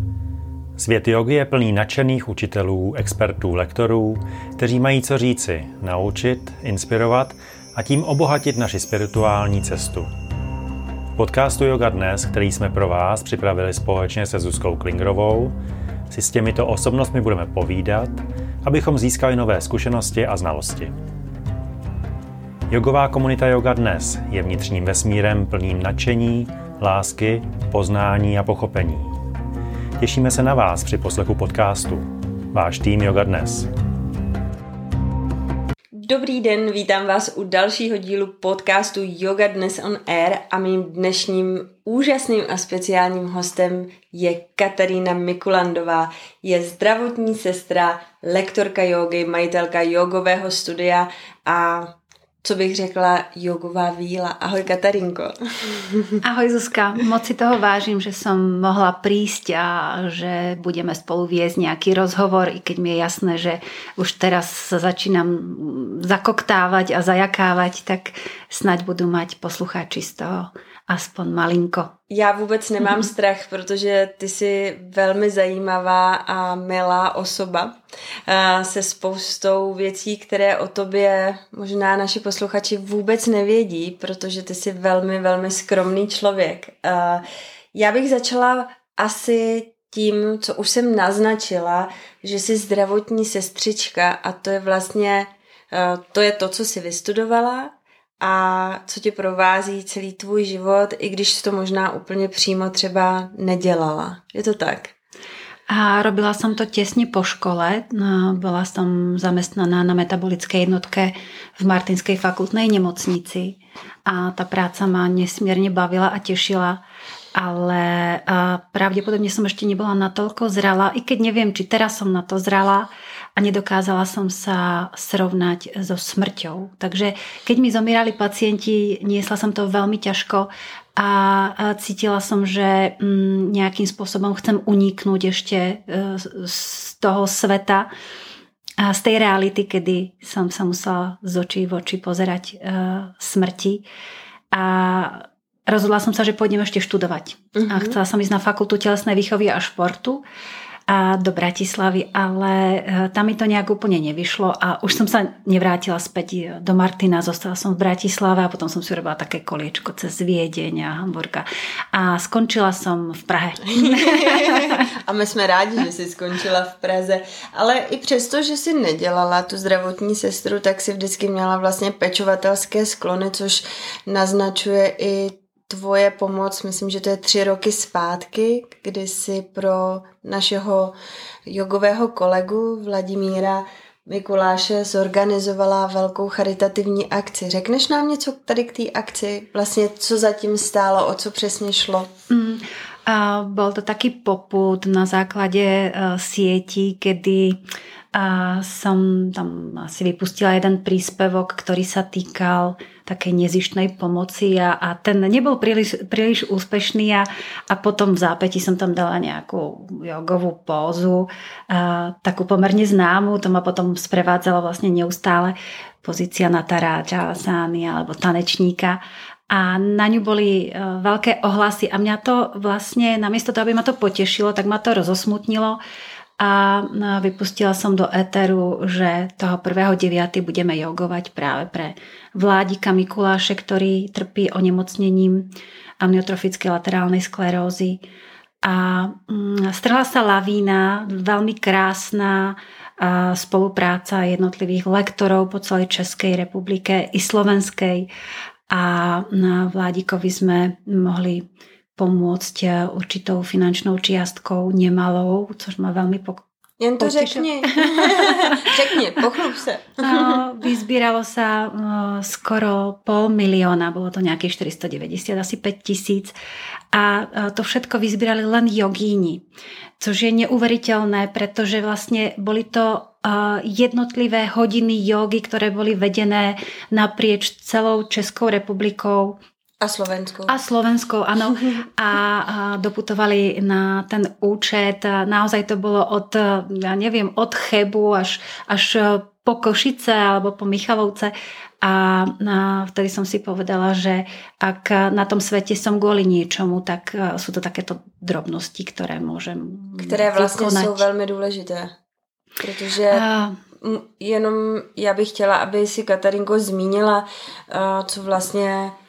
Svět jogy je plný nadšených učitelů, expertů, lektorů, kteří mají co říci, naučit, inspirovat a tím obohatit naši spirituální cestu. V podcastu Yoga Dnes, který jsme pro vás připravili společně se Zuzkou Klingrovou, si s těmito osobnostmi budeme povídat, abychom získali nové zkušenosti a znalosti. Jogová komunita Yoga Dnes je vnitřním vesmírem plným nadšení, lásky, poznání a pochopení. Těšíme se na vás při poslechu podcastu. Váš tým Yoga Dnes. Dobrý den, vítám vás u dalšího dílu podcastu Yoga Dnes on Air a mým dnešním úžasným a speciálním hostem je Katarína Mikulandová. Je zdravotní sestra, lektorka jogy, majitelka jogového studia a co bych řekla, jogová víla. Ahoj Katarinko. Ahoj Zuzka, moc si toho vážim, že som mohla prísť a že budeme spolu viesť nejaký rozhovor, i keď mi je jasné, že už teraz sa začínam zakoktávať a zajakávať, tak snaď budú mať poslucháči z toho aspoň malinko. Já vůbec nemám mm-hmm. strach, protože ty jsi velmi zajímavá a milá osoba se spoustou věcí, které o tobě možná naši posluchači vůbec nevědí, protože ty jsi velmi, velmi skromný člověk. Já bych začala asi tím, co už jsem naznačila, že jsi zdravotní sestřička a to je vlastně to je to, co jsi vystudovala a co tě provází celý tvůj život, i když jsi to možná úplně přímo třeba nedělala. Je to tak? A robila som to tesne po škole. No, bola som zamestnaná na metabolickej jednotke v Martinskej fakultnej nemocnici a tá práca ma nesmierne bavila a tešila ale pravdepodobne som ešte nebola natoľko zrala, i keď neviem, či teraz som na to zrala, a nedokázala som sa srovnať so smrťou. Takže keď mi zomierali pacienti, niesla som to veľmi ťažko a cítila som, že mm, nejakým spôsobom chcem uniknúť ešte e, z toho sveta a z tej reality, kedy som sa musela z očí v oči pozerať e, smrti. A rozhodla som sa, že pôjdem ešte študovať. Uh-huh. A mhm. chcela som ísť na fakultu telesnej výchovy a športu a do Bratislavy, ale e, tam mi to nejak úplne nevyšlo a už som sa nevrátila späť e, do Martina, zostala som v Bratislave a potom som si robila také koliečko cez Viedeň a Hamburga. A skončila som v Prahe. a my jsme rádi, že jsi skončila v Praze, ale i přesto, že si nedělala tu zdravotní sestru, tak si vždycky měla vlastně pečovatelské sklony, což naznačuje i tvoje pomoc, myslím, že to je tři roky zpátky, kdy si pro našeho jogového kolegu Vladimíra Mikuláše zorganizovala velkou charitativní akci. Řekneš nám něco tady k té akci? Vlastně co zatím stálo, o co přesně šlo? Mm, bol to taký poput na základe uh, sieti, kedy a som tam asi vypustila jeden príspevok, ktorý sa týkal takej nezištnej pomoci a, a ten nebol príliš, príliš úspešný a, a potom v zápäti som tam dala nejakú jogovú pózu, a, takú pomerne známu, to ma potom sprevádzalo vlastne neustále pozícia na taráča, sány alebo tanečníka a na ňu boli e, veľké ohlasy a mňa to vlastne, namiesto toho, aby ma to potešilo, tak ma to rozosmutnilo a vypustila som do éteru, že toho 1.9. budeme jogovať práve pre Vládika Mikuláše, ktorý trpí onemocnením amniotrofickej laterálnej sklerózy. A mm, strhla sa lavína, veľmi krásna spolupráca jednotlivých lektorov po celej Českej republike i slovenskej a Vládikovi sme mohli pomôcť eh, určitou finančnou čiastkou nemalou, což ma veľmi Jen to řekni. řekni, pochlup se. no, vyzbíralo sa uh, skoro pol milióna, bolo to nejakých 490, asi 5 tisíc. A uh, to všetko vyzbírali len jogíni, což je neuveriteľné, pretože vlastne boli to uh, jednotlivé hodiny jogy, ktoré boli vedené naprieč celou Českou republikou a Slovenskou. A Slovenskou, áno. A, doputovali na ten účet. A naozaj to bolo od, ja neviem, od Chebu až, až po Košice alebo po Michalovce. a vtedy som si povedala, že ak na tom svete som kvôli niečomu, tak e, sú to takéto drobnosti, ktoré môžem Které vlastně vykonať. jsou velmi důležité. Protože a... jenom já bych chtěla, aby si Katarinko zmínila, co vlastně